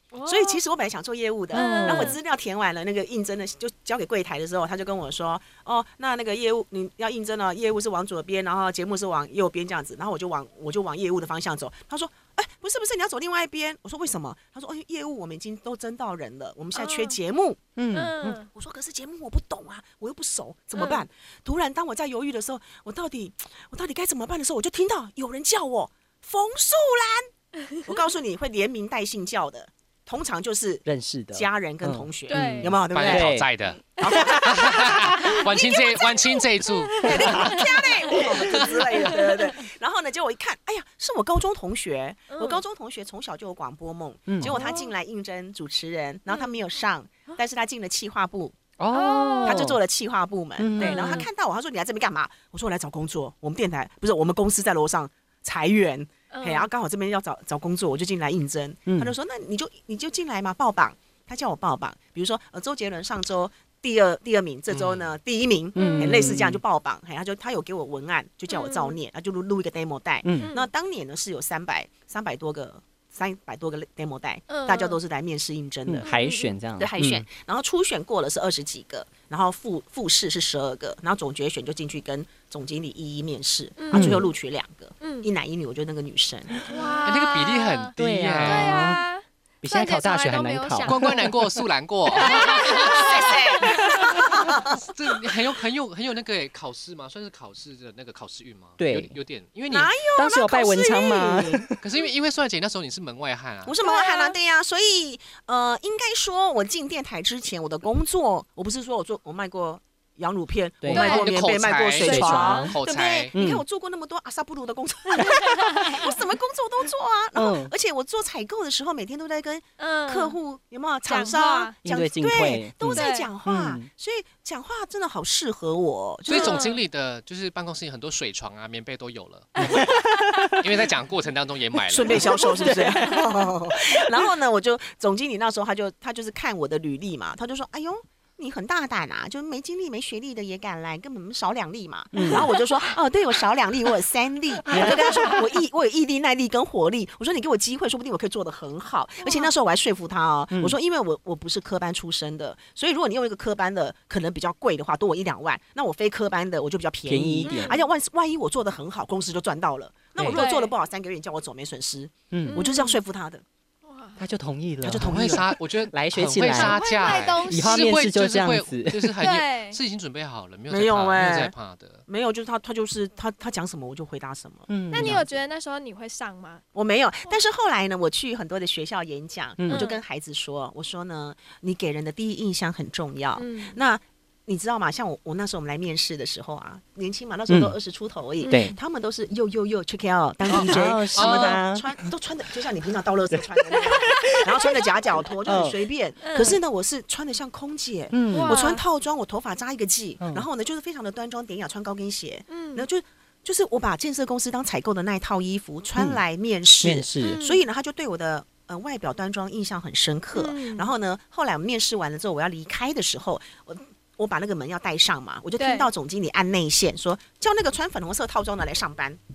嗯所以其实实我本来想做业务的，嗯然后我资料填完了，那个应征的就交给柜台的时候，他就跟我说，哦，那那个业务你要应征了，业务是往左边，然后节目是往右边这样子，然后我就往我就往业务的方向走。他说，哎，不是不是，你要走另外一边。我说为什么？他说，哦，因为业务我们已经都征到人了，我们现在缺哦节目。嗯，嗯我说可是节目我不懂啊，我又不熟，怎么办？突然当我在犹豫的时候，我到底我到底该怎么办的时候，我就听到有人叫我冯素兰。我告诉你会连名带姓叫的，通常就是认识的家人跟嗯同学，对有没有？对不帮你对？ 讨债的。 晚清这晚清这 一注，之类的，对对对。然后呢，结果我一看，哎呀，是我高中同学，我高中同学从小就有广播梦，嗯结果他进来应征主持人，然后他没有上，但是他进了企划部，哦，他就做了企划部门，嗯对，然后他看到我，他说你来这边干嘛？我说我来找工作，我们电台不是我们公司在楼上裁员，嗯嘿，然后啊刚好这边要找找工作，我就进来应征，嗯他就说那你就你就进来嘛，报榜。他叫我报榜，比如说呃，周杰伦上周第二第二名，这周呢、第一名，嗯哎类似这样就爆榜，哎，他就他有给我文案，就叫我照念，他就录录一个 demo 带。嗯那当年呢是有三百三百多个三百多个 demo 带，嗯大家都是来面试应征的嗯，。海选这样啊对，海嗯选，然后初选过了是二十几个，然后复复试是十二个，然后总决选就进去跟总经理一一面试，嗯然后最后录取两个，嗯一男一女，我觉得那个女生，哇哎那个比例很低对耶、对呀啊，比现在考大学还难考。啊关关难过，素 难过，谢谢。这很有很有很有那个考试吗？算是考试的那个考试运吗？对有有点，因为你哪当时有拜文昌吗？ 可是因为因为帅姐那时候你是门外汉啊我，是蒙海兰的呀，所以呃，应该说我进电台之前，我的工作，我不是说我做我卖过羊乳片，对我卖过你棉的口被，才卖过水水床床，口对不才对？，你看嗯我做过那么多阿萨布鲁的工作，我什么工作都做啊。然后，嗯，而且我做采购的时候，每天都在跟嗯客户有没有厂讲商话应讲对进退都嗯在对讲话嗯，所以讲话真的好适合我。就所以是嗯总经理的就是办公室里很多水床啊、棉被都有了， 因为在讲的过程当中也买了，顺便销售是不是？ 然后呢，我就总经理那时候他就他就是看我的履历嘛，他就说：“哎呦，你很大胆啊，就是没经历没学历的也敢来，根本少两粒嘛。嗯然后我就说：“哦，对我少两粒，我有三粒。”我就跟他说：“我毅我有毅力、耐力跟活力。”我说：“你给我机会，说不定我可以做得很好。”而且那时候我还说服他哦，嗯我说：“因为我我不是科班出身的，所以如果你用一个科班的，可能比较贵的话，多我一两万，那我非科班的我就比较便便宜宜一点而。且万万一我做的很好，公司就赚到了。那我如果对做的不好，三个月你叫我走没损失，嗯我就这样说服他的。哇，他就同意了，他就很同意会了杀，我觉得来学很起会来杀很价欸、会卖东西以后面试就就这样会子就是很有对是已经准备好了，没有没有在怕没有欸在怕的。没有，就是他，他就是他，他讲什么我就回答什么。嗯那你有觉得那时候你会上吗？我没有，但是后来呢，我去很多的学校演讲，嗯我就跟孩子说，我说呢，你给人的第一印象很重要。嗯，那你知道吗？像我，我那时候我们来面试的时候啊，年轻嘛，那时候都嗯二十出头而已。对他们都是又又又 check out 当 DJ，哦是什么吗啊的，呃穿都穿的就像你平常到乐色穿的那样，然后穿的夹脚拖就很随便。嗯可是呢，我是穿的像空姐，嗯哇我穿套装，我头发扎一个髻，嗯然后呢就是非常的端庄典雅，穿高跟鞋，嗯然后就就是我把建设公司当采购的那一套衣服穿嗯来面试，面试嗯所以呢他就对我的呃外表端庄印象很深刻。嗯然后呢，后来我们面试完了之后，我要离开的时候，我。我把那个门要带上嘛，我就听对到总经理按内线说，叫那个穿粉红色套装的来上班，